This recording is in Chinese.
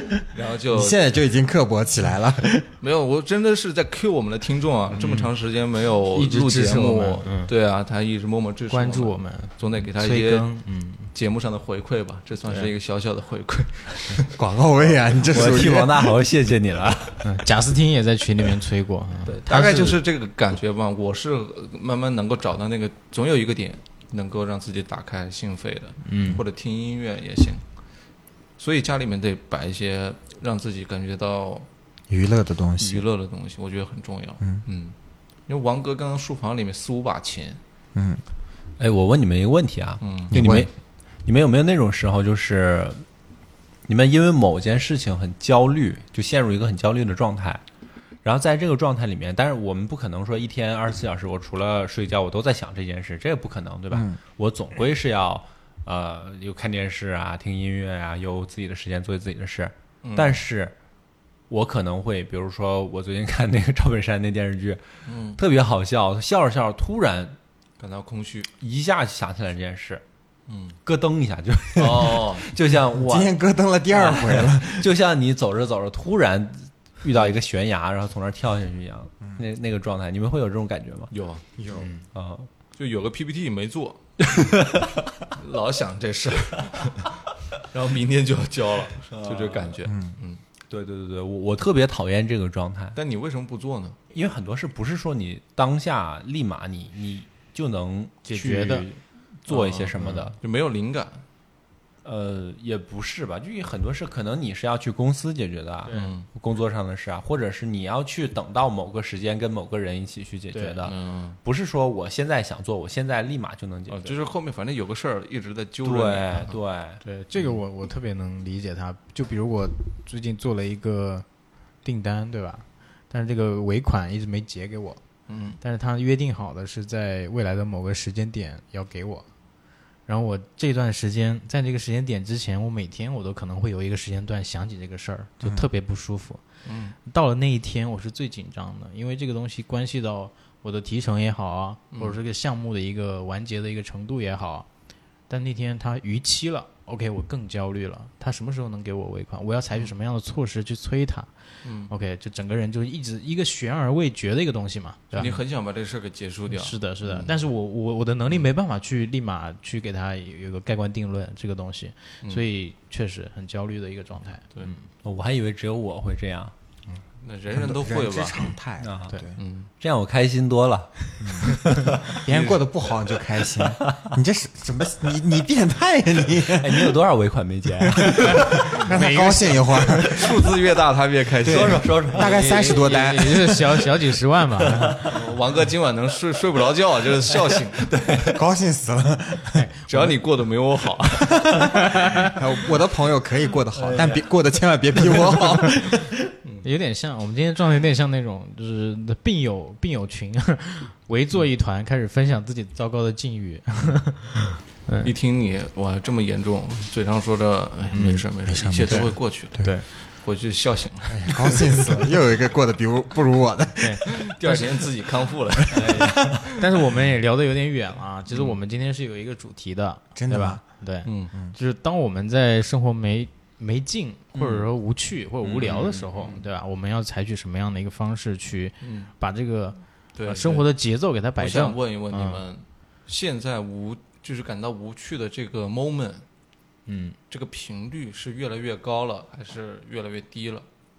然后就你现在就已经刻薄起来了。没有，我真的是在 Q 我们的听众啊！这么长时间没有一直录节支持我嗯对啊，他一直默默支持我关注我们，总得给他一些催更。嗯，节目上的回馈吧，这算是一个小小的回馈。广告位啊，你这我替王大豪谢谢你了。嗯贾斯汀也在群里面催过。嗯对，大概就是这个感觉吧。我是慢慢能够找到那个，总有一个点能够让自己打开心扉的，嗯或者听音乐也行。所以家里面得摆一些让自己感觉到娱乐的东西娱，乐的东西，我觉得很重要。嗯嗯因为王哥刚刚书房里面四五把琴，嗯，哎，我问你们一个问题啊，嗯就你们问你们有没有那种时候，就是你们因为某件事情很焦虑，就陷入一个很焦虑的状态，然后在这个状态里面，但是我们不可能说一天二十四小时，我除了睡觉我都在想这件事，这也不可能，对吧？嗯我总归是要呃有看电视啊、听音乐啊，有自己的时间做自己的事，嗯但是。我可能会，比如说，我最近看那个赵本山那电视剧，嗯，特别好笑，笑着笑着，突然感到空虚。一下想起来这件事，嗯，咯噔一下就哦，就像我今天咯噔了第二回了，就像你走着走着突然遇到一个悬崖，然后从那儿跳下去一样，那那个状态，你们会有这种感觉吗？有有。啊、就有个 PPT 没做，老想这事儿，然后明天就要交了，就这感觉。嗯。嗯。对对对对，我我特别讨厌这个状态，但你为什么不做呢？因为很多事不是说你当下立马你你就能解决的。去做一些什么的，就没有灵感。呃，也不是吧，就有很多事可能你是要去公司解决的啊，嗯工作上的事啊，或者是你要去等到某个时间跟某个人一起去解决的，嗯，不是说我现在想做，我现在立马就能解决。哦，就是后面反正有个事儿一直在揪着对，对，这个我我特别能理解他。就比如我最近做了一个订单，对吧？但是这个尾款一直没结给我，嗯但是他约定好的是在未来的某个时间点要给我。然后我这段时间，在这个时间点之前，我每天我都可能会有一个时间段想起这个事儿，就特别不舒服。嗯到了那一天，我是最紧张的，因为这个东西关系到我的提成也好啊，或者这个项目的一个完结的一个程度也好。但那天他逾期了，OK，我更焦虑了。他什么时候能给我尾款？我要采取什么样的措施去催他嗯，？OK，就整个人就一直一个悬而未决的一个东西嘛，对吧？你很想把这事儿给结束掉。是的，是的，嗯但是我我我的能力没办法去立马去给他有有个盖棺定论这个东西，嗯所以确实很焦虑的一个状态。对嗯我还以为只有我会这样那人人都会人之吧？常态。啊，对嗯，这样我开心多了。别人过得不好你就开心，你这是什么？你你变态呀你！哎，你有多少尾款没结？让他高兴一会儿，数字越大他越开心。说说说说。大概三十多单也。也就是小小几十万吧。王哥今晚能睡睡不着觉，就是笑醒。对，高兴死了。只要你过得没我好。呃我的朋友可以过得好，但别过得千万别比我好。有点像我们今天状态，有点像那种就是病友病友群 围坐一团，开始分享自己糟糕的境遇。一听你哇这么严重，嘴上说着哎没事没事，一切都会过去的。对，回去笑醒了，高兴死了，又有一个过得比我不如我的。第二天自己康复了。但是我们也聊得有点远了啊。其实我们今天是有一个主题的，对吧真的吧？对，嗯就是当我们在生活没没劲，或者说无趣或者无聊的时候，对吧？我们要采取什么样的一个方式去嗯，把这个对呃，生活的节奏给它摆我想正？问一问你嗯们，现在无就是感到无趣的这个 moment，嗯，这个频率是越来越高了，还是越来越低了？